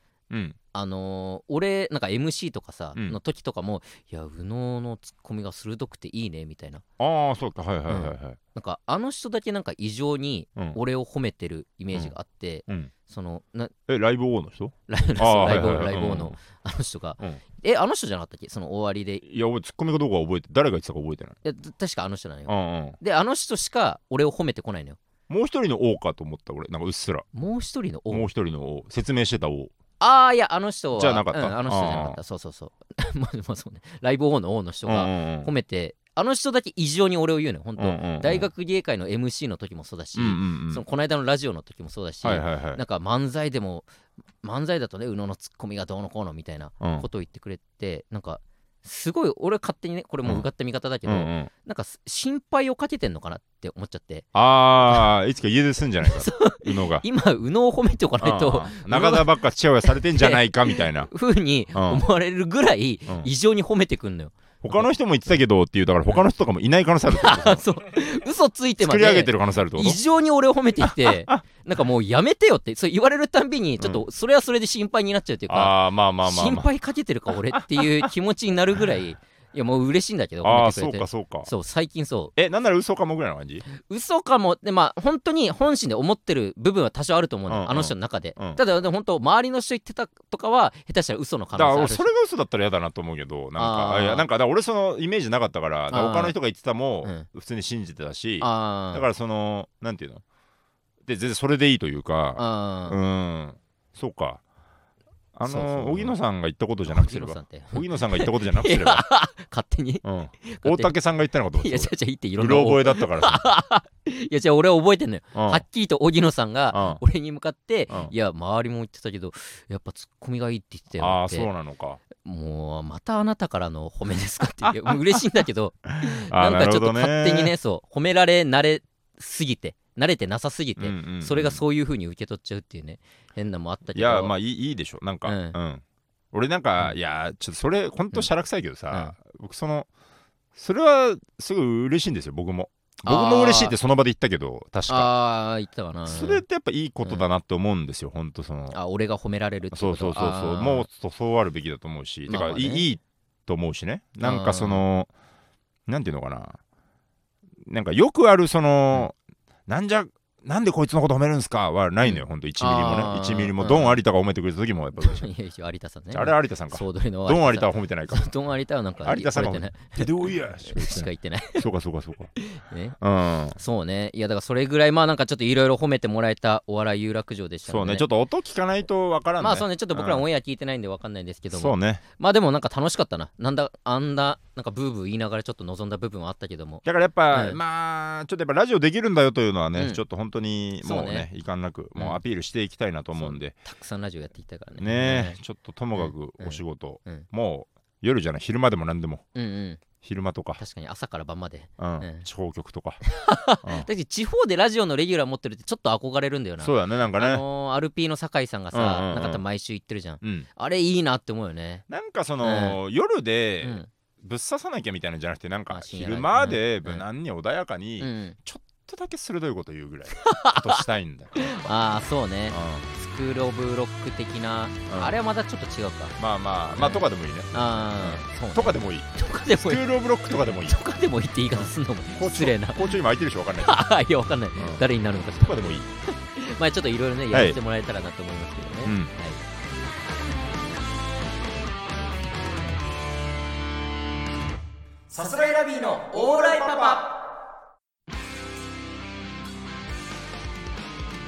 うんあのー俺なんか MC とかさ、うんの時とかもいや右脳のツッコミが鋭くていいねみたいなああそうかはいはいはいはいなんかあの人だけなんか異常にうん俺を褒めてるイメージがあって、うんそのなえライブ王の人ライブああライブはいはいはいライブ王うのんあの人が、うんえあの人じゃなかったっけその終わりでいや俺ツッコミかどうかは覚えて誰が言ってたか覚えてないいやた確かあの人なのようんうんであの人しか俺を褒めてこないのよもう一人の王かと思った俺なんかうっすらもう一人のもう王一人の王説明してた王ああいやあの人はじゃなかったうんあの人じゃなかったそうそうそう まあまあそうねライブ王の王の人うんがうんうん褒めてあの人だけ異常に俺を言うのよ本当、うんうんうん大学芸会の MC の時もそうだし、うんうんうんそのこの間のラジオの時もそうだし、はいはいはいなんか漫才でも漫才だとね宇野のツッコミがどうのこうのみたいなうんことを言ってくれて、なんかすごい俺勝手にねこれもううがった見方だけど、うんうんなんかす心配をかけてんのかなって思っちゃってあーいつか家出すんじゃないか宇野が今右脳を褒めておかないとうんうん中田ばっかちやほやされてんじゃないかみたいなふうにうん思われるぐらいうん異常に褒めてくんのよ。他の人も言ってたけどっていうだから他の人とかもいない可能性あるってこ とそう嘘ついてま作でり上げてる可能性あるってこと異常に俺を褒めてき てなんかもうやめてよってそう言われるたんびにちょっとそれはそれで心配になっちゃうというか、ああーまあまあまあ心まあ配かけてるか俺っていう気持ちになるぐら いいやもう嬉しいんだけどあ褒あめてくそれうてかそうかそう最近そえなんなら嘘かもぐらいの感じう嘘かもでまあ本当に本心で思ってる部分は多少あると思うの、うんうんあの人の中で、うんただでも本当周りの人言ってたとかは下手したら嘘の可だ能から性ある俺しそれが嘘だったら嫌だなと思うけどなんかあーいやなんかだから俺そのイメージなかったからだからあー他の人が言ってたもうん普通に信じてたしだあからそのなんていうので全然それでいいというかあうあんそうかあそうそうの荻野さんが言ったことじゃなくすればって荻野さんが言ったことじゃな いくすやれば勝手にうん手に大竹さんが言ったのかと思いやっじゃたあじゃあいいっていろうんなろ覚えだったからさいやじゃあ俺は覚えてんのよう んはっきりと荻野さんが俺に向かってうんいや周りも言ってたけどやっぱツッコミがいいって言ってたよあっあそうてなのかもうまたあなたからの褒めですかって 言ってもう嬉しいんだけどなあんなかるちょほっとどね勝手にねそう褒められ慣れすぎて慣れてなさすぎて、うんうんうんそれがそういう風に受け取っちゃうっていうね変なのもあったけどいやまああいいいいでしょなんか、ううんん俺なんか、うんいやちょっとそれほんとしゃらくさいけどさ、僕そのそれはすごい嬉しいんですよ僕も僕も嬉しいってその場で言ったけど確かあー言ってたかなそれってやっぱいいことだなって思うんですよ、ほんとそのあ俺が褒められるってことそうそうそうそあうーもうそそうあるべきだと思うし、まあまあねてかいいいいと思うしねなんあーかそのなんていうのかななんかよくあるその、なんじゃなんでこいつのこと褒めるんすかはないのよ、ほんと1ミリもあーね1ミリもドン有田が褒めてくれた時もやっぱ嬉しい、いやいや有田さんねあれ有田さんか総取りのドン有田田は褒めてない かそうドン有田はなんか有田さんが言われてない手でおいやしか言っしてかない言ってないそうかそうかそうかね うんそうねいやだからそれぐらいまあなんかちょっといろいろ褒めてもらえたお笑い有楽町でしたそのうでねちょっと音聞かないとわからんねまあそうねちょっと僕らうんオンエア聞いてないんでわかんないんですけども、そうねまあでもなんか楽しかったななんだあんななんかブーブー言いながらちょっと望んだ部分はあったけどもだからやっぱ、うんまあちょっとやっぱラジオできるんだよというのはね、うんちょっと本当にもうそうねね遺憾なくもうアピールしていきたいなと思うんで、たくさんラジオやっていきたいからねねえちょっとともかくうんお仕事、うんもう夜じゃない昼間でも何でもうんうん昼間とか、確かに朝から晩までううんん地方局 とか、だって地方でラジオのレギュラー持ってるってちょっと憧れるんだようんなそうだねなんかあね、のー、RP の酒井さんがさ、うんうんうなんんか多分毎週行ってるじゃんうんあれいいなって思うよねなんかその、夜うでんぶっ刺さなきゃみたいなんじゃなくてなんあか深夜だね昼間でうん無難に穏やかうに、んちょっとだけ鋭いこと言うぐら いことしたいんだよ、ああそうねうスクール・オブ・ロック的な、うんあれはまたちょっと違うかんまあまあまあとかでもいいねああそうねとか でもいいとかでスもクいいールオブロックとかでもいいとかでもいいって言い方すんのも 失礼な校長今空いてるし分かんないけどあーいやわかんない、ん誰になるのか とかでもいい、まあちょっといろいろねはいやってもらえたらなと思いますけどね、うんはいさすらいラビーのオーライパパ